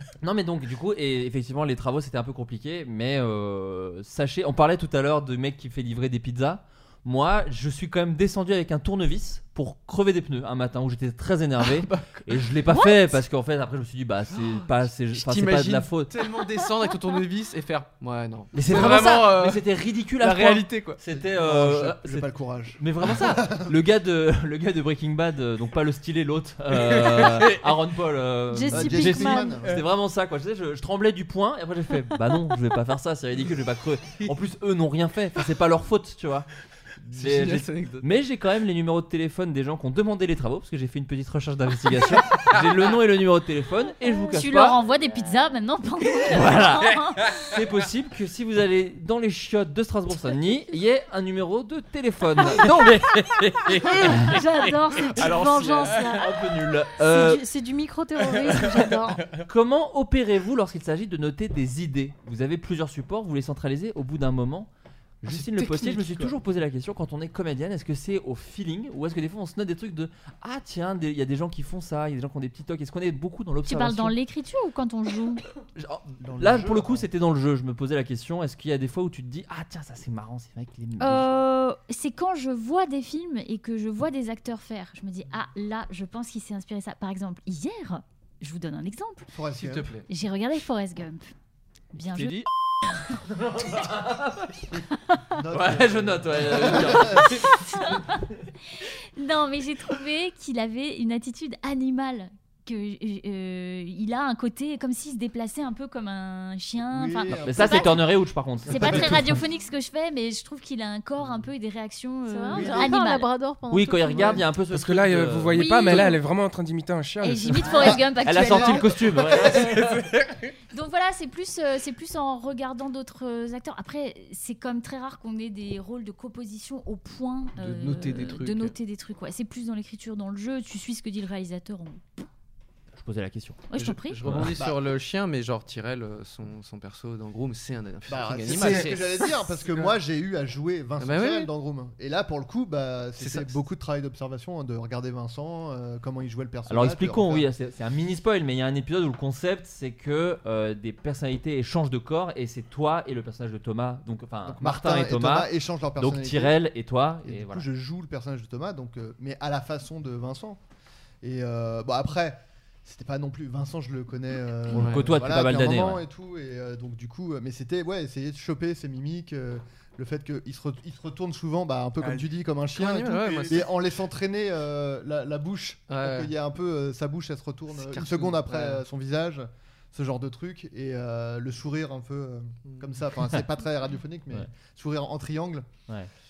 Non, mais donc, du coup, et effectivement, les travaux c'était un peu compliqué. Mais euh, sachez, on parlait tout à l'heure du mec qui fait livrer des pizzas. Moi, je suis quand même descendu avec un tournevis pour crever des pneus un matin où j'étais très énervé. Bah, et je l'ai pas What fait parce qu'en fait, après, je me suis dit, bah, c'est pas, c'est- enfin, c'est pas de la T'imagines faute. tellement descendre avec ton tournevis et faire ouais non. Mais c'est vraiment, ça. euh, Mais c'était ridicule à La ce point. réalité quoi. C'était. euh, j'ai c'est- pas le courage. Mais vraiment ça. le gars de le gars de Breaking Bad, euh, donc pas le stylé l'autre, euh, Aaron Paul. euh, Jesse euh, Pinkman. Pinkman. C'était vraiment ça quoi. Je, sais, je, je tremblais du poing et après j'ai fait bah non, je vais pas faire ça, c'est ridicule, je vais pas creux. En plus eux n'ont rien fait, Enfin, c'est pas leur faute, tu vois. C'est Mais génial, j'ai- cette anecdote. mais j'ai quand même les numéros de téléphone des gens qui ont demandé les travaux parce que j'ai fait une petite recherche d'investigation. j'ai le nom et le numéro de téléphone et je vous cache Tu pas leur envoies des pizzas maintenant pendant voilà. C'est possible que si vous allez dans les chiottes de Strasbourg-Saint-Denis, il y ait un numéro de téléphone. Non mais J'adore cette petite Alors, vengeance, c'est là. un peu nul. C'est Euh, du- C'est du, micro-terrorisme, j'adore. Comment opérez-vous lorsqu'il s'agit de noter des idées Vous avez plusieurs supports, vous les centralisez au bout d'un moment. Ah, Justine Le Postier, je me suis technique, quoi. toujours posé la question quand on est comédienne, est-ce que c'est au feeling ou est-ce que des fois on se note des trucs de ah tiens des- il y a des gens qui font ça, il y a des gens qui ont des petits tocs. Est-ce qu'on est beaucoup dans Tu l'observation parles dans l'écriture ou quand on joue Là, pour le coup, c'était dans le jeu. Je me posais la question est-ce qu'il y a des fois où tu te dis Ah, tiens, ça c'est marrant, c'est vrai qu'il est. Euh, c'est quand je vois des films et que je vois des acteurs faire. Je me dis, ah là, je pense qu'il s'est inspiré de ça. Par exemple, hier, je vous donne un exemple. Forrest S'il te Gump. plaît. J'ai regardé Forrest Gump. Bien Tu joué. dis- Note, ouais, je note, ouais. non, mais j'ai trouvé qu'il avait une attitude animale. Que, euh, il a un côté comme s'il se déplaçait un peu comme un chien. Oui, enfin, Non, mais c'est ça, pas c'est très- Turner et Hooch, par contre. C'est pas très radiophonique ce que je fais, mais je trouve qu'il a un corps un peu et des réactions euh, C'est vrai, on dirait encore un animales. labrador pendant Oui, quand il regarde, il y a un peu ce. Parce que là, euh, vous voyez Oui. pas, mais là, elle est vraiment en train d'imiter un chien. Et le- j'imite Forrest Gump Elle a sorti actuellement. le costume. ouais. Donc voilà, c'est plus, euh, c'est plus en regardant d'autres euh, acteurs. Après, c'est comme très rare qu'on ait des rôles de composition au point euh, noter des trucs. De noter des trucs. Ouais, c'est plus dans l'écriture, dans le jeu. Tu suis ce que dit le réalisateur. en- Je posais la question. Ouais, je t'en prie. Je rebondis Bah. sur le chien, mais genre Tyrell, euh, son, son perso dans Groom, Ah, c'est un, un Bah, fucking c'est animal. ce que j'allais dire parce que moi j'ai eu à jouer Vincent Bah ouais, Tirel ouais. dans Groom et là pour le coup bah C'est c'était ça. beaucoup de travail d'observation hein, de regarder Vincent euh, comment il jouait le personnage. Alors de expliquons, oui, refaire- c'est c'est un mini spoil, mais il y a un épisode où le concept c'est que euh, des personnalités échangent de corps et c'est toi et le personnage de Thomas, donc enfin Martin, et Thomas, échangent leur Donc personnalité. Tyrell et toi, et, du voilà. coup, je joue le personnage de Thomas, donc, euh, mais à la façon de Vincent. Et euh, bon, après, c'était pas non plus. Vincent, je le connais. euh, On le côtoie depuis pas mal depuis un d'années, moment ouais. Et tout, et euh, donc du coup, euh, mais c'était ouais, essayer de choper ses mimiques. euh, le fait qu'il se, re- il se retourne souvent, bah, un peu comme Ah, tu dis, comme un chien, ouais, et, tout, ouais, moi, et c'est- en laissant traîner euh, la, la bouche. Ouais. pour qu'il y ait un peu euh, sa bouche, elle se retourne C'est euh, une cartoon, seconde après ouais. euh, son visage, ce genre de truc, et euh, le sourire un peu euh, comme ça. Enfin, c'est pas très radiophonique, mais Mm. Ouais. sourire en triangle. Ouais.